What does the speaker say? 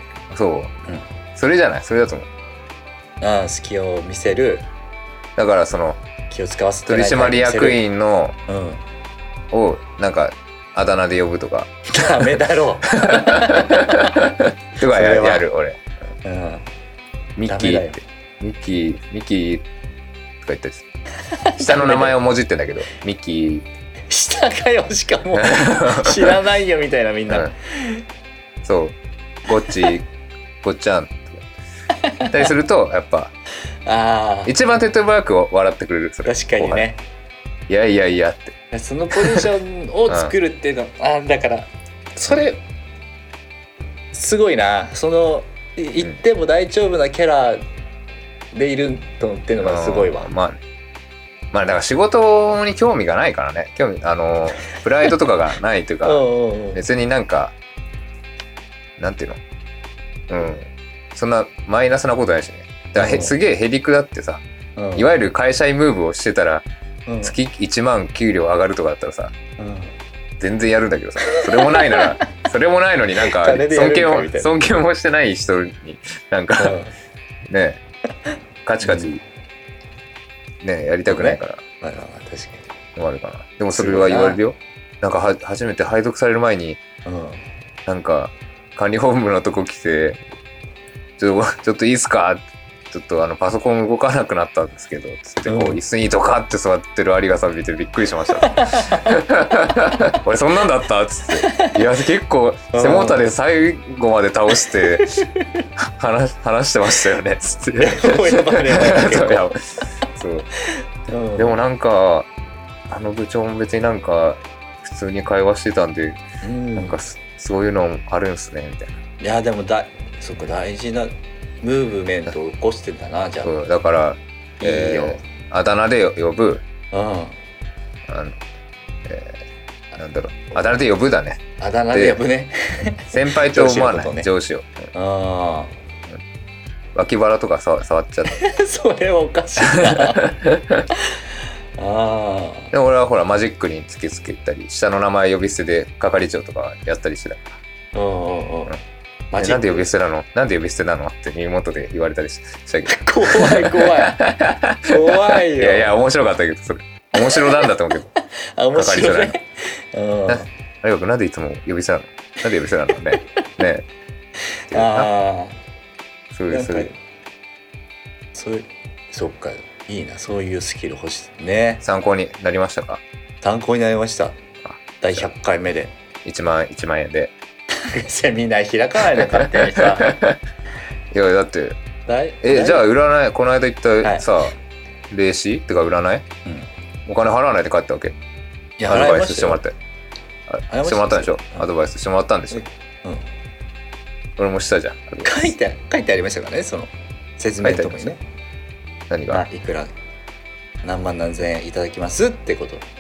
そう。うんそれじゃないそれだと思う。あ隙を見せるだから、その、気を使わせて取ない締役員の、うんを、なんか、あだ名で呼ぶとか、ダメだろとかやそれはやる、俺。う、うん、ミッダキメだーよって。ミッキー、ミッキー、とか言ったりする。下の名前をもじってん だけど、ミッキー。下かよしか も知らないよみたいなみんな、うん そう。ゴッチ、ゴッチャンとか。言ったりすると、やっぱ、ああ一番手っ取り早く笑ってくれるそれ確かにね後輩いやいやいやってそのポジションを作る っていうの、あだからそれすごいなそのい行っても大丈夫なキャラでいるとっていうのがすごいわうんまあねまあだから仕事に興味がないからね興味あのプライドとかがないと いううかんうんうん別になんかなんていうのうんそんなマイナスなことないしねだからへうんすげえへりくだってさうんいわゆる会社員ムーブをしてたらうん月1万給料上がるとかだったらさうん全然やるんだけどさそれもない ならそれもないのになんか金でやる尊ん敬かもみたいな尊敬もしてない人になんかねカチカチねやりたくないからまあまあまあ確もあるかなでもそれは言われるよなんかは初めて配属される前にかに うんなんか管理本部のとこ来て「ちょっとちょっといいっすか?」ちょっとあのパソコン動かなくなったんですけど」つってこううん椅子にドカって座ってる有賀さん見てびっくりしました俺そんなんだった っつっていや結構背もたれ最後まで倒して話話してましたよねっつって やばいね結構 そうやばいそううんでもなんかあの部長も別になんか普通に会話してたんで、うんなんかすそういうのもあるんすねみたいいやでもだそっか大事なムーブメントを起こしてんだなじゃな、あ、そうだからいいよ、えーあだ名で呼ぶうんあの、えーなんだろうあだ名で呼ぶだねあだ名で呼ぶね先輩と思わない上上司を、あうん脇腹とか触触っち ゃってあ それはおかしい なああで俺はほらマジックに突きつけたり下の名前呼び捨てで係長とかやったりしてたうんうんうんマえジなんで呼び捨てなのなんで呼び捨てなのって耳元で言われたりししたけど怖い怖い怖いよいやいや、面白かったけど、それ。面白なんだと思うけど。あ面白い係ねうんああれなんでいつも呼び捨てなのなんで呼び捨てなのね。ねえ。 あそういなうんかそういう。そういうそっかいいなそういうスキル欲しいね参考になりましたか参考になりましたあ第100回目で ?1 万、1万円で。セミナー開かないで勝手にさいや、だって、大え、大じゃあ占い、この間言っはたいさ、霊視ってか占いうんお金払わないで帰ったわけ。いやアド払いバイまスししてたもらよって。払いましたあしてもらったんでしょうんアドバイスしてもらったんでしょうん俺もしたじゃん。書いて書いてありましたからねその説明のとこにね何まあがいくら何万何千円いただきますってこと